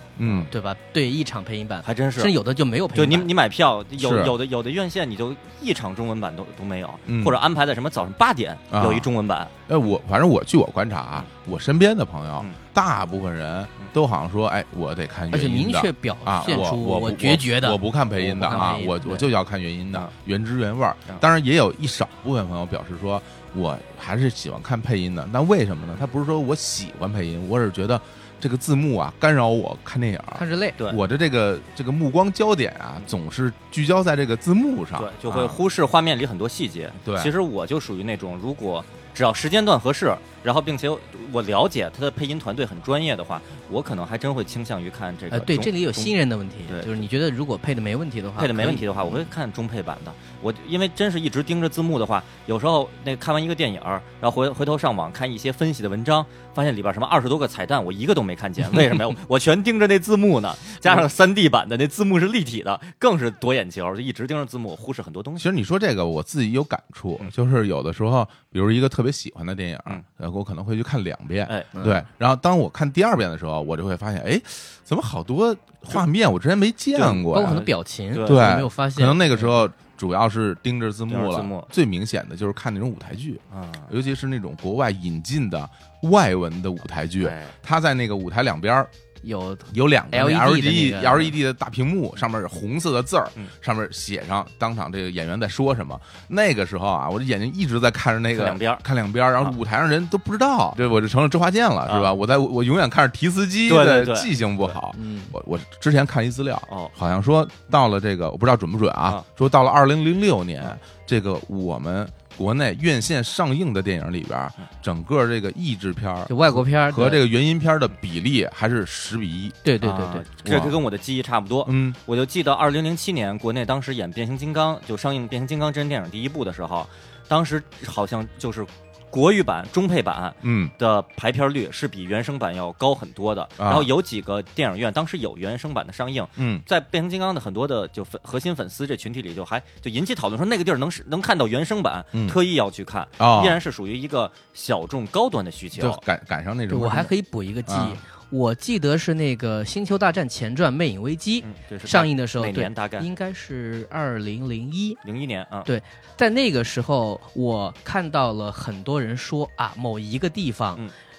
嗯，对吧？对一场配音版，还真甚至是。有的就没有配就音你版。你买票，有是有的有的院线你就一场中文版都都没有嗯，或者安排在什么早上八点啊有一中文版，哎，我反正我据我观察啊，我身边的朋友嗯，大部分人都好像说，哎，我得看嗯而原且音明的。确表啊，现我出我不决绝的，我不看配音的我不看啊配，音我对嗯我就要看原音的啊，原汁原味儿啊。当然也有一少部分朋友表示说，我还是喜欢看配音的。那为什么呢？他不是说我喜欢配音，我只是觉得这个字幕啊干扰我看电影儿。看着累。对我的这个这个目光焦点啊，总是聚焦在这个字幕上，对，就会啊忽视画面里很多细节。对其实我就属于那种，如果只要时间段合适，然后并且我了解他的配音团队很专业的话，我可能还真会倾向于看这个呃，中。对，这里有中新人的问题，对就是你觉得如果配的没问题的话，啊配的没可以问题的话，我会看中配版的。我因为真是一直盯着字幕的话，有时候那看完一个电影儿，然后回回头上网看一些分析的文章，发现里边什么二十多个彩蛋，我一个都没看见。为什 么呀？我全盯着那字幕呢。加上三 D 版的那字幕是立体的，更是夺眼球，就一直盯着字幕，我忽视很多东其西。实你说这个，我自己有感触，嗯就是有的时候，比如一个特别喜欢的电影嗯，呃，我可能会去看两遍，哎，对。嗯然后当我看第二遍的时候，我就会发现，哎，怎么好多画面我之前没见包过括呀很多？表情，对对，没有发现，可能那个时候主要是盯着字嗯盯幕着了，字幕最明显的就是看那种舞台剧，啊，尤其是那种国外引进的外文的舞台剧，哎它在那个舞台两边儿有有两个 E LED 的 LED 那个 LED 的大屏幕，上面有红色的字儿嗯，上面写上当场这个演员在说什么。那个时候啊，我的眼睛一直在看着那个看两边儿看两边儿，然后啊舞台上人都不知道，对，我就成了周华健了，是吧？啊我在我永远看着提斯基对的对对记性不好。嗯，我我之前看一资料，哦，好像说到了这个，我不知道准不准啊啊，说到了二零零六年啊，这个我们国内院线上映的电影里边儿嗯，整个这个译制片儿就外国片儿和这个，个原音片儿的比例还是十比一。对对啊对对，这哇这跟我的记忆差不多。嗯我就记得二零零七年国内当时演《变形金刚》就上映《变形金刚》真人电影第一部的时候，当时好像就是国语版中配版嗯的排片率是比原声版要高很多的。啊然后有几个电影院当时有原声版的上映，嗯，在《变形金刚》的很多的就粉核心粉丝这群体里，就还就引起讨论说那个地儿能是能看到原声版，嗯特意要去看，哦依然是属于一个小众高端的需就求。赶赶上那对种。我还可以补一个记忆啊，我记得是那个《星球大战前传：魅影危机嗯，这》是上映的时候哪，对年，大概？应该是二零零一，零一年啊，对在那个时候，我看到了很多人说啊，某一个地方嗯